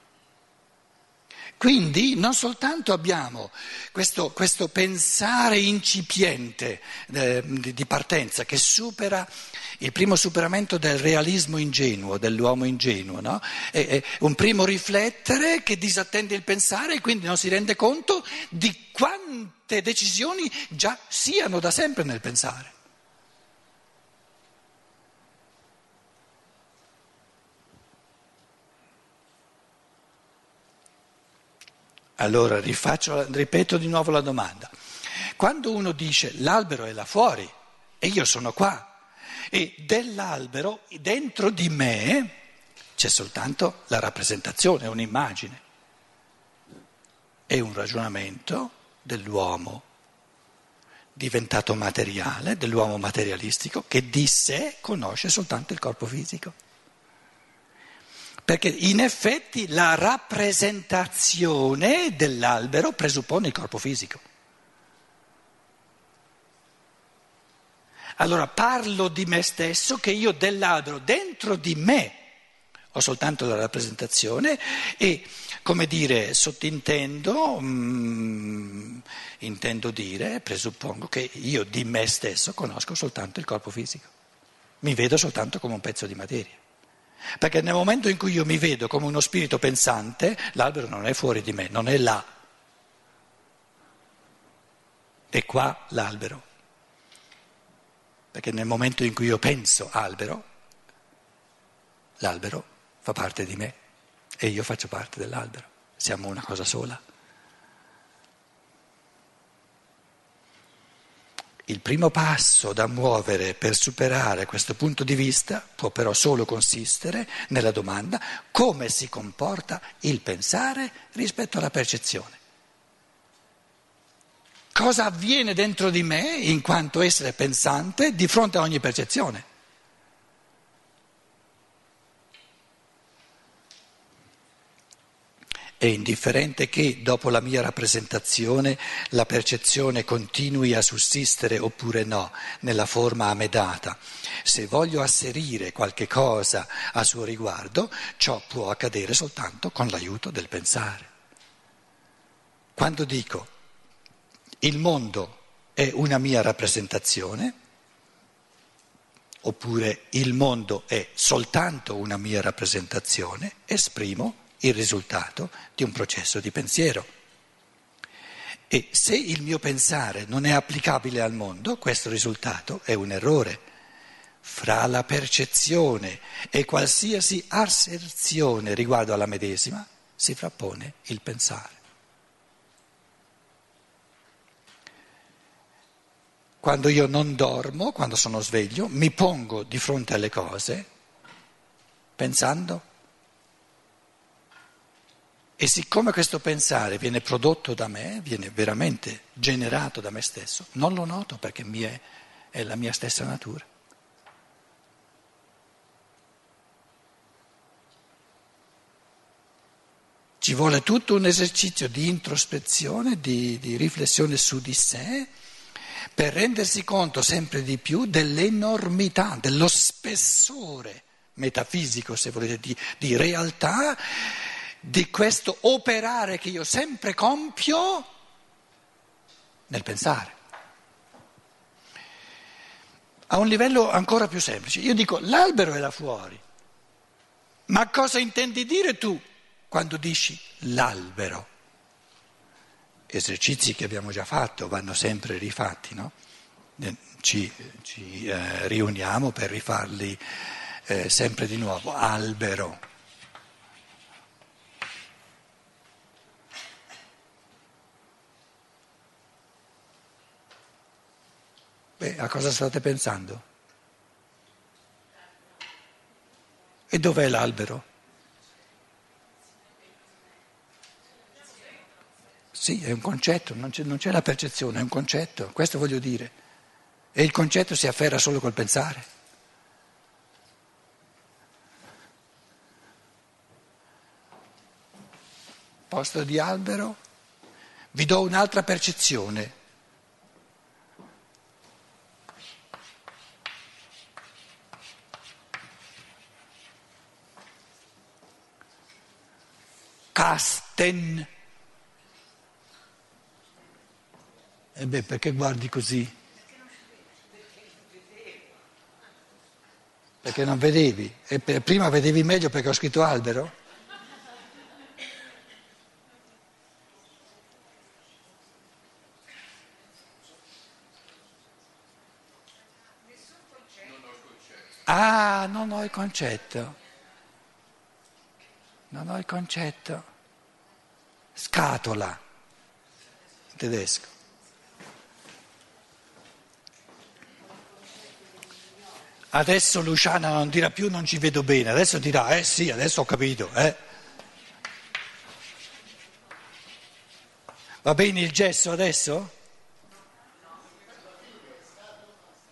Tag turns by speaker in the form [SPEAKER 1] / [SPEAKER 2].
[SPEAKER 1] Quindi non soltanto abbiamo questo, questo pensare incipiente eh, di partenza che supera il primo superamento del realismo ingenuo, dell'uomo ingenuo, no? è, è un primo riflettere che disattende il pensare e quindi non si rende conto di quante decisioni già siano da sempre nel pensare. Allora rifaccio, ripeto di nuovo la domanda. Quando uno dice l'albero è là fuori e io sono qua e dell'albero dentro di me c'è soltanto la rappresentazione, un'immagine, è un ragionamento dell'uomo diventato materiale, dell'uomo materialistico che di sé conosce soltanto il corpo fisico. Perché in effetti la rappresentazione dell'albero presuppone il corpo fisico. Allora parlo di me stesso che io dell'albero dentro di me ho soltanto la rappresentazione e, come dire, sottintendo, mm, intendo dire, presuppongo che io di me stesso conosco soltanto il corpo fisico. Mi vedo soltanto come un pezzo di materia. Perché nel momento in cui io mi vedo come uno spirito pensante, l'albero non è fuori di me, non è là. È qua l'albero. Perché nel momento in cui io penso albero, l'albero fa parte di me e io faccio parte dell'albero. Siamo una cosa sola. Il primo passo da muovere per superare questo punto di vista può però solo consistere nella domanda come si comporta il pensare rispetto alla percezione. Cosa avviene dentro di me in quanto essere pensante di fronte a ogni percezione? È indifferente che dopo la mia rappresentazione la percezione continui a sussistere oppure no, nella forma a me data. Se voglio asserire qualche cosa a suo riguardo, ciò può accadere soltanto con l'aiuto del pensare. Quando dico il mondo è una mia rappresentazione, oppure il mondo è soltanto una mia rappresentazione, esprimo il risultato di un processo di pensiero. E se il mio pensare non è applicabile al mondo, questo risultato è un errore. Fra la percezione e qualsiasi asserzione riguardo alla medesima si frappone il pensare. Quando io non dormo, quando sono sveglio, mi pongo di fronte alle cose pensando e siccome questo pensare viene prodotto da me, viene veramente generato da me stesso, non lo noto perché è, è la mia stessa natura. Ci vuole tutto un esercizio di introspezione, di, di riflessione su di sé, per rendersi conto sempre di più dell'enormità, dello spessore metafisico, se volete, di, di realtà di questo operare che io sempre compio nel pensare. A un livello ancora più semplice, io dico l'albero è là fuori, ma cosa intendi dire tu quando dici l'albero? Esercizi che abbiamo già fatto, vanno sempre rifatti, no? Ci, ci eh, riuniamo per rifarli eh, sempre di nuovo, albero. Beh, a cosa state pensando? E dov'è l'albero? Sì, è un concetto, non c'è, non c'è la percezione, è un concetto, questo voglio dire. E il concetto si afferra solo col pensare. Posto di albero, vi do un'altra percezione. Casten. E eh beh, perché guardi così? Perché non vedevi? E prima vedevi meglio perché ho scritto albero? Ah, non ho il concetto. Non ho il concetto scatola, tedesco. Adesso Luciana non dirà più non ci vedo bene, adesso dirà eh sì, adesso ho capito. Eh. Va bene il gesso adesso?